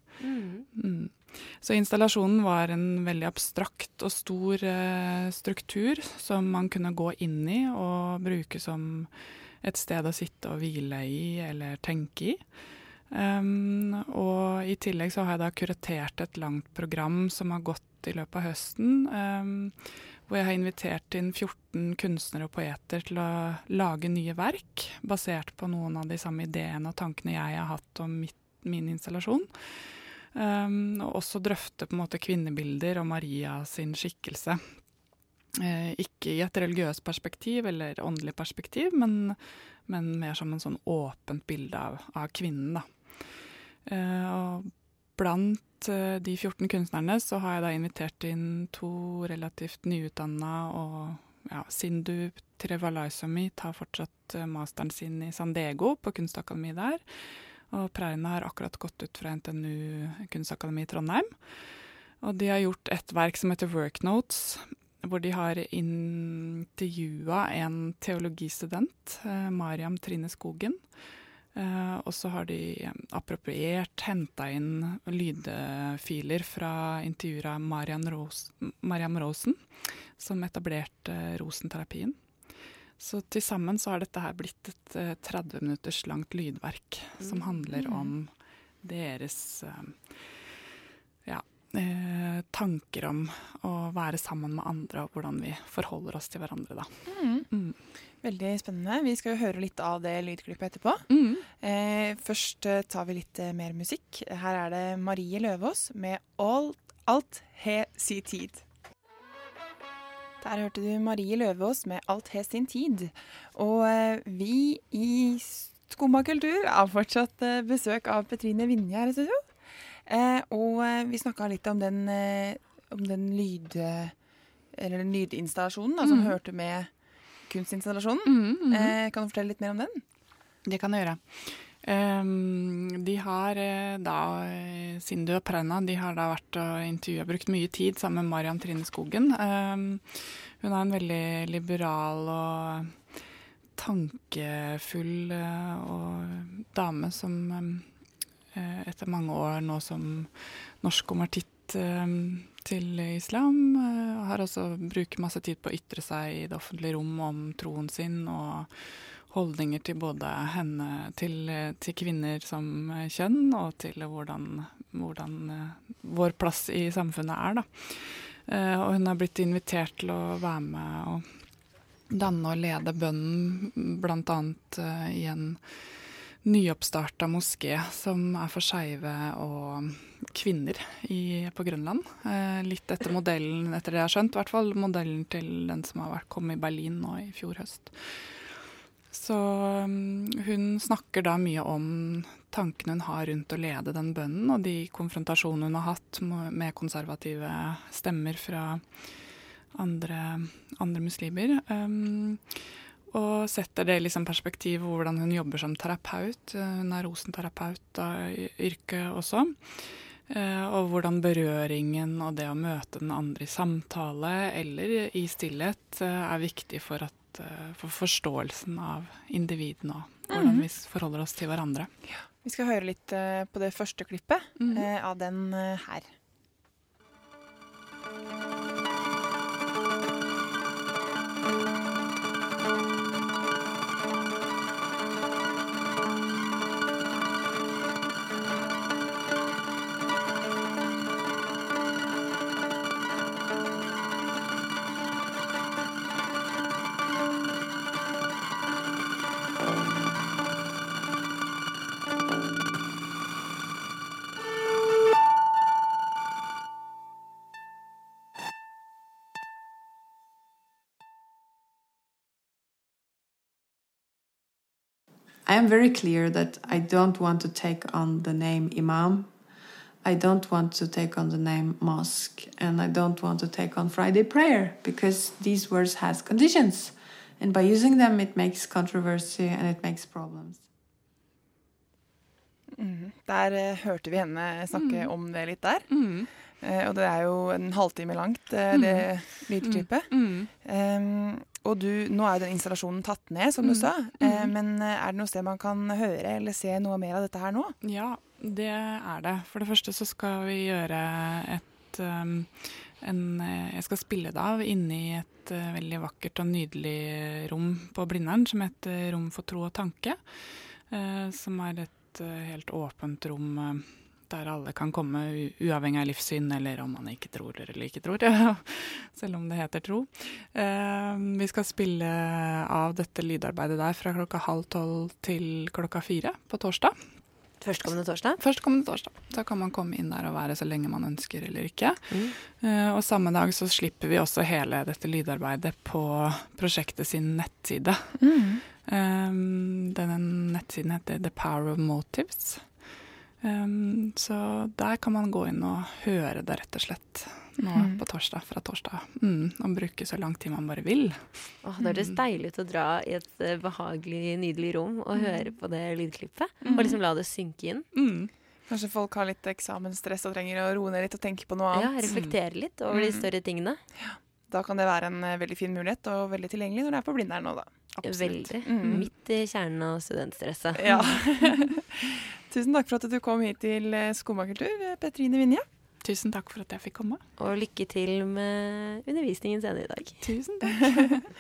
Mm. Mm. Så installasjonen var en veldig abstrakt og stor eh, struktur som man kunne gå inn i og bruke som et sted å sitte og hvile i eller tenke i. Um, og i tillegg så har jeg da kuratert et langt program som har gått i løpet av høsten. Um, hvor jeg har invitert inn 14 kunstnere og poeter til å lage nye verk, basert på noen av de samme ideene og tankene jeg har hatt om mitt, min installasjon. Um, og også drøfte på en måte kvinnebilder og Maria sin skikkelse. Uh, ikke i et religiøst perspektiv eller åndelig perspektiv, men, men mer som en sånn åpent bilde av, av kvinnen. Da. Uh, og blant uh, de 14 kunstnerne så har jeg da invitert inn to relativt nyutdanna og ja, Sindu Trevalaisami tar fortsatt uh, masteren sin i San Diego på Kunstakademiet der. Og Preina har akkurat gått ut fra NTNU Kunstakademi i Trondheim. Og de har gjort et verk som heter Worknotes, hvor de har intervjua en teologistudent, uh, Mariam Trine Skogen Uh, og så har de appropriert, henta inn lydfiler fra intervjuer av Mariam, Ros Mariam Rosen, som etablerte uh, Rosenterapien. Så til sammen så har dette her blitt et uh, 30 minutters langt lydverk mm. som handler om deres ja, tanker om å være sammen med andre, og hvordan vi forholder oss til hverandre, da. Mm. Mm. Veldig spennende. Vi skal jo høre litt av det lydklippet etterpå. Mm. Eh, først eh, tar vi litt eh, mer musikk. Her er det Marie Løvaas med Alt, 'Alt he si tid'. Der hørte du Marie Løvaas med 'Alt he sin tid'. Og eh, vi i Skumma kultur har fortsatt eh, besøk av Petrine Vinje her i studio. Eh, og vi snakka litt om den, om den lyd... Eller den lydinstallasjonen da, som Mm. hørte med kunstinstallasjonen. Mm, mm. Eh, kan du fortelle litt mer om den? Det kan jeg gjøre. Um, de har eh, da eh, Sindu og Prana de har da vært og intervjua brukt mye tid sammen med Mariam Trine Skogen. Um, hun er en veldig liberal og tankefull uh, og dame som um, etter mange år nå som norsk konvertitt um, til islam, Og har også brukt masse tid på å ytre seg i det offentlige rom om troen sin og holdninger til både henne, til, til kvinner som kjønn, og til hvordan, hvordan vår plass i samfunnet er. Da. Og hun har blitt invitert til å være med og danne og lede bønnen, bl.a. Uh, i en nyoppstarta moské som er for skeive og kvinner i, på Grønland. Eh, litt etter modellen, etter det jeg har skjønt, hvert fall modellen til den som har vært kommet i Berlin nå i fjor høst. Så um, hun snakker da mye om tankene hun har rundt å lede den bønnen, og de konfrontasjonene hun har hatt med konservative stemmer fra andre, andre muslimer. Um, Og setter det i liksom perspektiv hvordan hun jobber som terapeut. Eh, Hun er rosenterapeut av yrke også. Eh, Og hvordan berøringen og det å møte den andre i samtale eller i stillhet eh, er viktig for, at, for forståelsen av individene og hvordan vi forholder oss til hverandre. Vi skal høre litt på det første klippet Mhm. eh, av den her. I am very clear that I don't want to take on the name Imam. I don't want to take on the name mosque and I don't want to take on Friday prayer because these words has conditions and by using them it makes controversy and it makes problems. Der eh, hørte vi henne snakke om det litt der. Mm. Eh, og det er jo en halvtime langt, eh, det lydklippet. Mm. Um, og du, nå er jo den installasjonen tatt ned, som du Mm. sa. Eh, Mm. men eh, er det noe sted man kan høre eller se noe mer av dette her nå? Ja, det er det. For det første så skal vi gjøre et um, en, eh, Jeg skal spille det av inne i et uh, veldig vakkert og nydelig rom på Blindern som heter Rom for tro og tanke. Uh, som er et uh, helt åpent rom der alle kan komme, uavhengig av livssyn, eller om man ikke tror eller ikke tror. Selv om det heter tro. Eh, vi skal spille av dette lydarbeidet der fra klokka halv tolv til klokka fire på torsdag. Førstkommende torsdag. Førstkommende torsdag. Da kan man komme inn der og være så lenge man ønsker eller ikke. Mm. Eh, og samme dag så slipper vi også hele dette lydarbeidet på prosjektet sin nettside. Um, denne nettsiden heter The Power of Motives. Um, så der kan man gå inn og høre det rett og slett nå mm. på torsdag, fra torsdag. Mm, og bruke så lang tid man bare vil. Åh, det hørtes deilig ut å dra i et eh, behagelig, nydelig rom og høre på det lydklippet. Og liksom la det synke inn. Mm. Kanskje folk har litt eksamensstress og trenger å roe ned litt og tenke på noe annet. Ja, reflektere litt over de Mm. større tingene. Da kan det være en eh, veldig fin mulighet, og veldig tilgjengelig når det er på Blindern nå, da. Veldig. Mm. Midt i kjernen av studentstresset. Ja. Tusen takk for at du kom hit til eh, Skomakultur, eh, Petrine Vinje. Tusen takk for at jeg fikk komme. Og lykke til med undervisningen senere i dag. Tusen takk.